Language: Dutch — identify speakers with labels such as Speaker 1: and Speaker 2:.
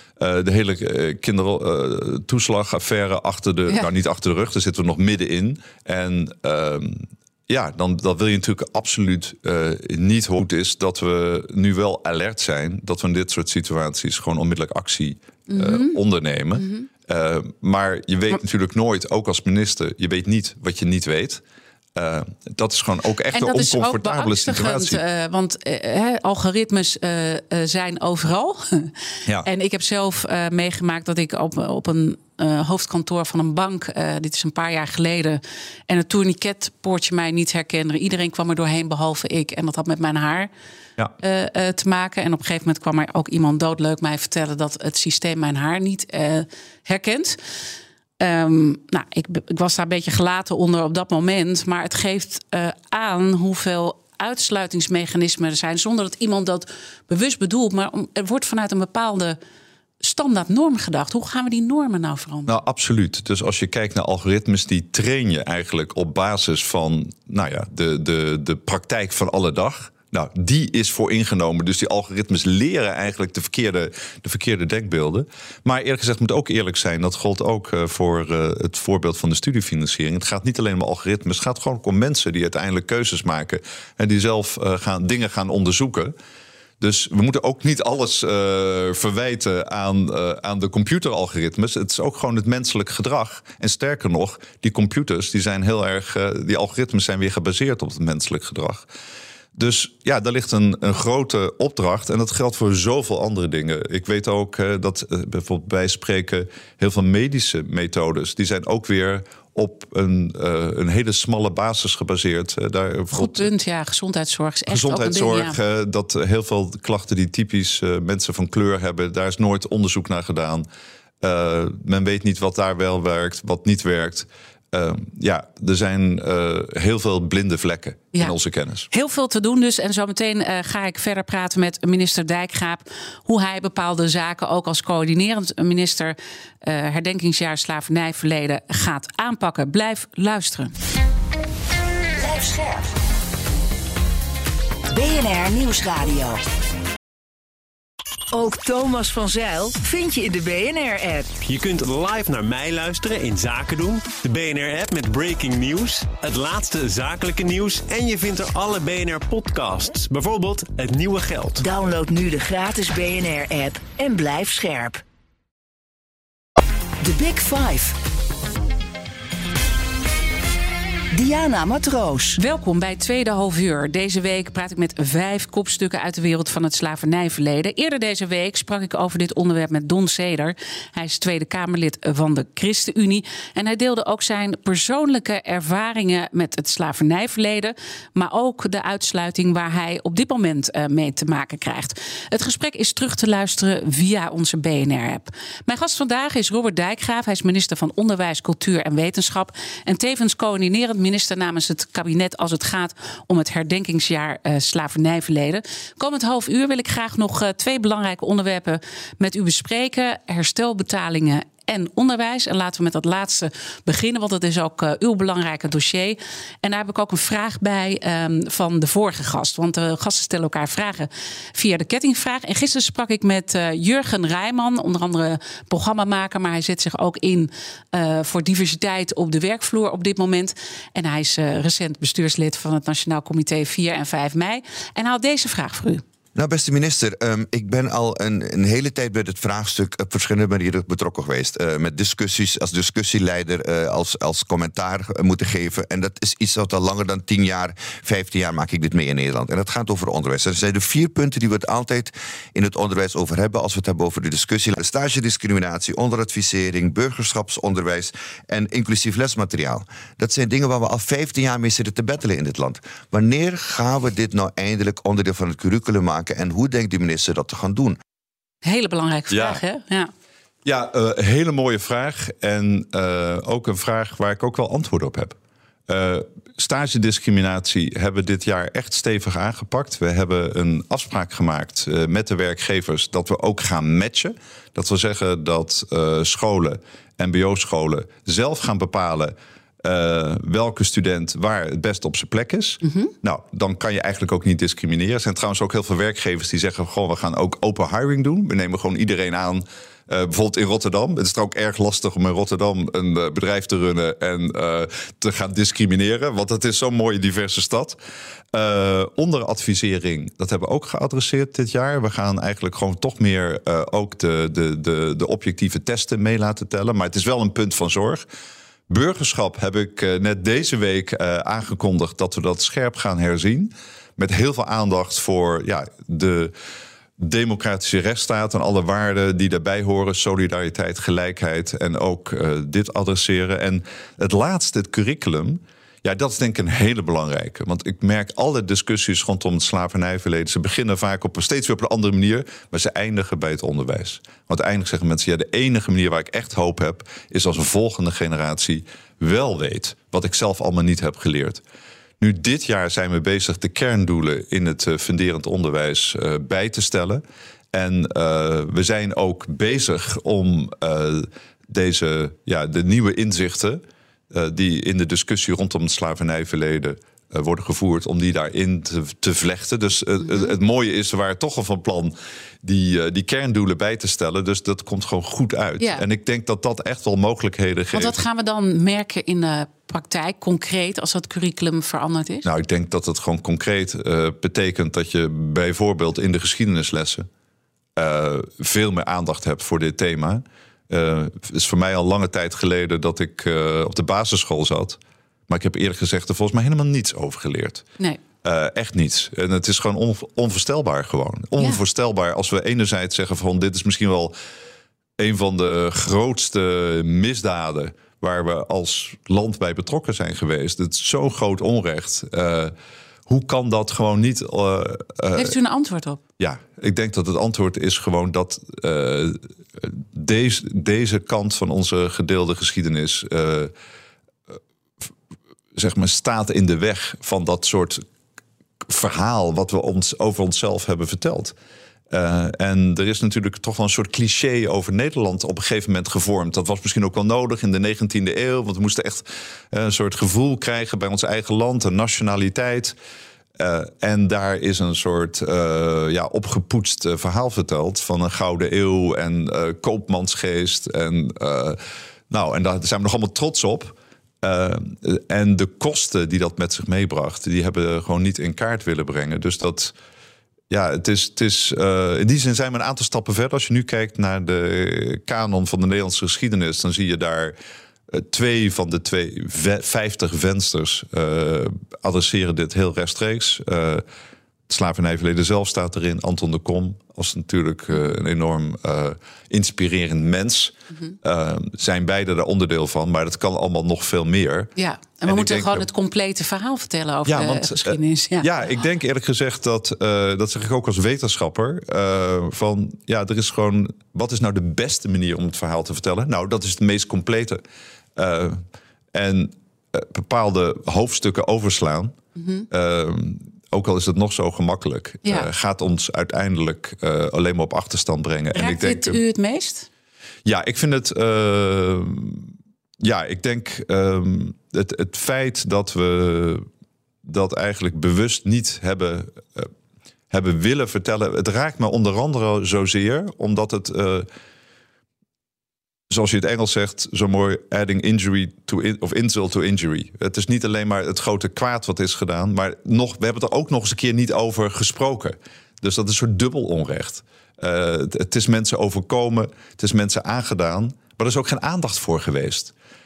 Speaker 1: de hele kindertoeslagaffaire achter de, ja. nou niet achter de rug, daar zitten we nog middenin. En ehm, ja, dan, dan wil je natuurlijk absoluut uh, niet hoe het is dat we nu wel alert zijn. Dat we in dit soort situaties gewoon onmiddellijk actie uh, mm -hmm. ondernemen. Mm -hmm. uh, maar je weet maar, natuurlijk nooit, ook als minister, je weet niet wat je niet weet. Uh, dat is gewoon ook echt een oncomfortabele situatie.
Speaker 2: Uh, want uh, algoritmes zijn overal.
Speaker 1: ja.
Speaker 2: En ik heb zelf meegemaakt dat ik op, op een hoofdkantoor van een bank, dit is een paar jaar geleden, en het tourniquetpoortje mij niet herkende. Iedereen kwam er doorheen behalve ik. En dat had met mijn haar ja. te maken. En op een gegeven moment kwam er ook iemand doodleuk mij vertellen dat het systeem mijn haar niet herkent. Um, nou, ik, ik, was daar een beetje gelaten onder op dat moment. Maar het geeft uh, aan hoeveel uitsluitingsmechanismen er zijn. Zonder dat iemand dat bewust bedoelt. Maar er wordt vanuit een bepaalde standaard norm gedacht. Hoe gaan we die normen nou veranderen?
Speaker 1: Nou, absoluut. Dus als je kijkt naar algoritmes, die train je eigenlijk op basis van nou ja, de, de, de praktijk van alle dag. Nou, die is voor ingenomen. Dus die algoritmes leren eigenlijk de verkeerde, de verkeerde denkbeelden. Maar eerlijk gezegd moet ook eerlijk zijn. Dat gold ook uh, voor uh, het voorbeeld van de studiefinanciering. Het gaat niet alleen om algoritmes. Het gaat gewoon om mensen die uiteindelijk keuzes maken. En die zelf uh, gaan, dingen gaan onderzoeken. Dus we moeten ook niet alles verwijten aan, aan de computeralgoritmes. Het is ook gewoon het menselijk gedrag. En sterker nog, die computers, die zijn heel erg. Die algoritmes zijn weer gebaseerd op het menselijk gedrag. Dus ja, daar ligt een, een grote opdracht. En dat geldt voor zoveel andere dingen. Ik weet ook uh, dat uh, bijvoorbeeld bij spreken heel veel medische methodes, die zijn ook weer op een, uh, een hele smalle basis gebaseerd.
Speaker 2: daar Goed punt, ja. Gezondheidszorg is echt
Speaker 1: Gezondheidszorg,
Speaker 2: ook een ding,
Speaker 1: ja. dat heel veel klachten die typisch mensen van kleur hebben, daar is nooit onderzoek naar gedaan. men weet niet wat daar wel werkt, wat niet werkt. Uh, ja, er zijn uh, heel veel blinde vlekken ja. in onze kennis.
Speaker 2: Heel veel te doen dus. En zometeen uh, ga ik verder praten met minister Dijkgraap... hoe hij bepaalde zaken ook als coördinerend minister... herdenkingsjaar slavernijverleden gaat aanpakken. Blijf luisteren.
Speaker 3: Blijf scherp. BNR Nieuwsradio. Ook Thomas van Zeil vind je in de BNR-app.
Speaker 4: Je kunt live naar mij luisteren in Zaken doen. De BNR-app met breaking news, het laatste zakelijke nieuws... en je vindt er alle BNR-podcasts, bijvoorbeeld Het Nieuwe Geld.
Speaker 3: Download nu de gratis BNR-app en blijf scherp. The Big Five. Diana Matroos.
Speaker 2: Welkom bij Tweede Half Uur. Deze week praat ik met vijf kopstukken uit de wereld van het slavernijverleden. Eerder deze week sprak ik over dit onderwerp met Don Seder. Hij is Tweede Kamerlid van de ChristenUnie. En hij deelde ook zijn persoonlijke ervaringen met het slavernijverleden. Maar ook de uitsluiting waar hij op dit moment uh, mee te maken krijgt. Het gesprek is terug te luisteren via onze BNR-app. Mijn gast vandaag is Robert Dijkgraaf. Hij is minister van Onderwijs, Cultuur en Wetenschap. En tevens coördinerend minister namens het kabinet als het gaat om het herdenkingsjaar uh, slavernijverleden. Komend half uur wil ik graag nog uh, twee belangrijke onderwerpen met u bespreken: herstelbetalingen en onderwijs. En laten we met dat laatste beginnen, want dat is ook uh, uw belangrijke dossier. En daar heb ik ook een vraag bij um, van de vorige gast. Want de gasten stellen elkaar vragen via de kettingvraag. En gisteren sprak ik met uh, Jurgen Rijman, onder andere programmamaker, maar hij zet zich ook in uh, voor diversiteit op de werkvloer op dit moment. En hij is recent bestuurslid van het Nationaal Comité 4 en 5 mei. En hij deze vraag voor u.
Speaker 5: Nou, beste minister, um, ik ben al een, een, hele tijd bij dit vraagstuk op verschillende manieren betrokken geweest. Uh, met discussies, als discussieleider, uh, als, als commentaar moeten geven. En dat is iets wat al langer dan 10 jaar, 15 jaar maak ik dit mee in Nederland. En dat gaat over onderwijs. Er zijn de vier punten die we het altijd in het onderwijs over hebben. Als we het hebben over de discussie: stagediscriminatie, onderadvisering, burgerschapsonderwijs en inclusief lesmateriaal. Dat zijn dingen waar we al 15 jaar mee zitten te bettelen in dit land. Wanneer gaan we dit nou eindelijk onderdeel van het curriculum maken? En hoe denkt de minister dat te gaan doen?
Speaker 2: Hele belangrijke vraag, ja. hè? Ja.
Speaker 1: Ja, uh, hele mooie vraag. En uh, ook een vraag waar ik ook wel antwoord op heb. Uh, stagediscriminatie hebben we dit jaar echt stevig aangepakt. We hebben een afspraak gemaakt uh, met de werkgevers dat we ook gaan matchen. Dat wil zeggen dat uh, scholen, MBO-scholen zelf gaan bepalen uh, welke student waar het best op zijn plek is. Mm -hmm. Nou, dan kan je eigenlijk ook niet discrimineren. Er zijn trouwens ook heel veel werkgevers die zeggen: gewoon, we gaan ook open hiring doen. We nemen gewoon iedereen aan. Uh, bijvoorbeeld in Rotterdam. Het is ook erg lastig om in Rotterdam een uh, bedrijf te runnen en uh, te gaan discrimineren. Want het is zo'n mooie diverse stad. onderadvisering, dat hebben we ook geadresseerd dit jaar. We gaan eigenlijk gewoon toch meer ook de, de, de, de objectieve testen mee laten tellen. Maar het is wel een punt van zorg. Burgerschap heb ik uh, net deze week uh, aangekondigd dat we dat scherp gaan herzien. Met heel veel aandacht voor ja, de democratische rechtsstaat en alle waarden die daarbij horen: solidariteit, gelijkheid en ook uh, dit adresseren. En het laatste, het curriculum. Ja, dat is denk ik een hele belangrijke. Want ik merk alle discussies rondom het slavernijverleden. Ze beginnen vaak op steeds weer op een andere manier. Maar ze eindigen bij het onderwijs. Want uiteindelijk zeggen mensen: ja, de enige manier waar ik echt hoop heb. is als een volgende generatie wel weet. wat ik zelf allemaal niet heb geleerd. Nu, dit jaar zijn we bezig de kerndoelen in het uh, funderend onderwijs uh, bij te stellen. En uh, we zijn ook bezig om deze, ja, de nieuwe inzichten uh, die in de discussie rondom het slavernijverleden uh, worden gevoerd, om die daarin te, te vlechten. Dus uh, het, het mooie is, we waren toch al van plan die, die kerndoelen bij te stellen. Dus dat komt gewoon goed uit. Ja. En ik denk dat dat echt wel mogelijkheden geeft.
Speaker 2: Want wat gaan we dan merken in de praktijk, concreet, als dat curriculum veranderd is?
Speaker 1: Nou, ik denk dat het gewoon concreet betekent dat je bijvoorbeeld in de geschiedenislessen veel meer aandacht hebt voor dit thema. Het is voor mij al lange tijd geleden dat ik uh, op de basisschool zat. Maar ik heb eerlijk gezegd er volgens mij helemaal niets over geleerd.
Speaker 2: Nee.
Speaker 1: Uh, echt niets. En het is gewoon on, onvoorstelbaar gewoon. Onvoorstelbaar ja. als we enerzijds zeggen van dit is misschien wel een van de grootste misdaden waar we als land bij betrokken zijn geweest. Het is zo'n groot onrecht. Uh, hoe kan dat gewoon niet. Uh,
Speaker 2: Heeft u een antwoord op?
Speaker 1: Ja, ik denk dat het antwoord is gewoon dat uh, deze, deze kant van onze gedeelde geschiedenis. Uh, zeg maar staat in de weg van dat soort verhaal wat we ons over onszelf hebben verteld. Uh, en er is natuurlijk toch wel een soort cliché over Nederland op een gegeven moment gevormd. Dat was misschien ook wel nodig in de 19e eeuw. Want we moesten echt uh, een soort gevoel krijgen bij ons eigen land, een nationaliteit. Uh, en daar is een soort ja, opgepoetst verhaal verteld van een gouden eeuw en koopmansgeest. En, nou, en daar zijn we nog allemaal trots op. en de kosten die dat met zich meebracht, die hebben we gewoon niet in kaart willen brengen. Dus dat ja, het is, het is, uh, in die zin zijn we een aantal stappen verder. Als je nu kijkt naar de kanon van de Nederlandse geschiedenis, dan zie je daar uh, twee van de twee vijftig vensters uh, adresseren dit heel rechtstreeks. Slavernijverleden zelf staat erin. Anton de Kom als natuurlijk uh, een enorm uh, inspirerend mens. Mm -hmm. uh, zijn beide daar onderdeel van, maar dat kan allemaal nog veel meer.
Speaker 2: Ja, en we en moeten gewoon het complete verhaal vertellen over ja, de want, geschiedenis. Ja.
Speaker 1: ja, ik denk eerlijk gezegd dat, dat zeg ik ook als wetenschapper, van ja, er is gewoon, wat is nou de beste manier om het verhaal te vertellen? Nou, dat is het meest complete. en bepaalde hoofdstukken overslaan. Mm -hmm ook al is het nog zo gemakkelijk, ja. uh, gaat ons uiteindelijk uh, alleen maar op achterstand brengen.
Speaker 2: Raakt
Speaker 1: en ik denk,
Speaker 2: dit u het meest?
Speaker 1: Ja, ik vind het. eh, ja, ik denk ehm, het, het feit dat we dat eigenlijk bewust niet hebben, eh, hebben willen vertellen. Het raakt me onder andere zozeer omdat het. Zoals je het Engels zegt, zo mooi, adding injury to in, of insult to injury. Het is niet alleen maar het grote kwaad wat is gedaan, maar nog, we hebben het er ook nog eens een keer niet over gesproken. Dus dat is een soort dubbel onrecht. Eh, het, het is mensen overkomen, het is mensen aangedaan, maar er is ook geen aandacht voor geweest.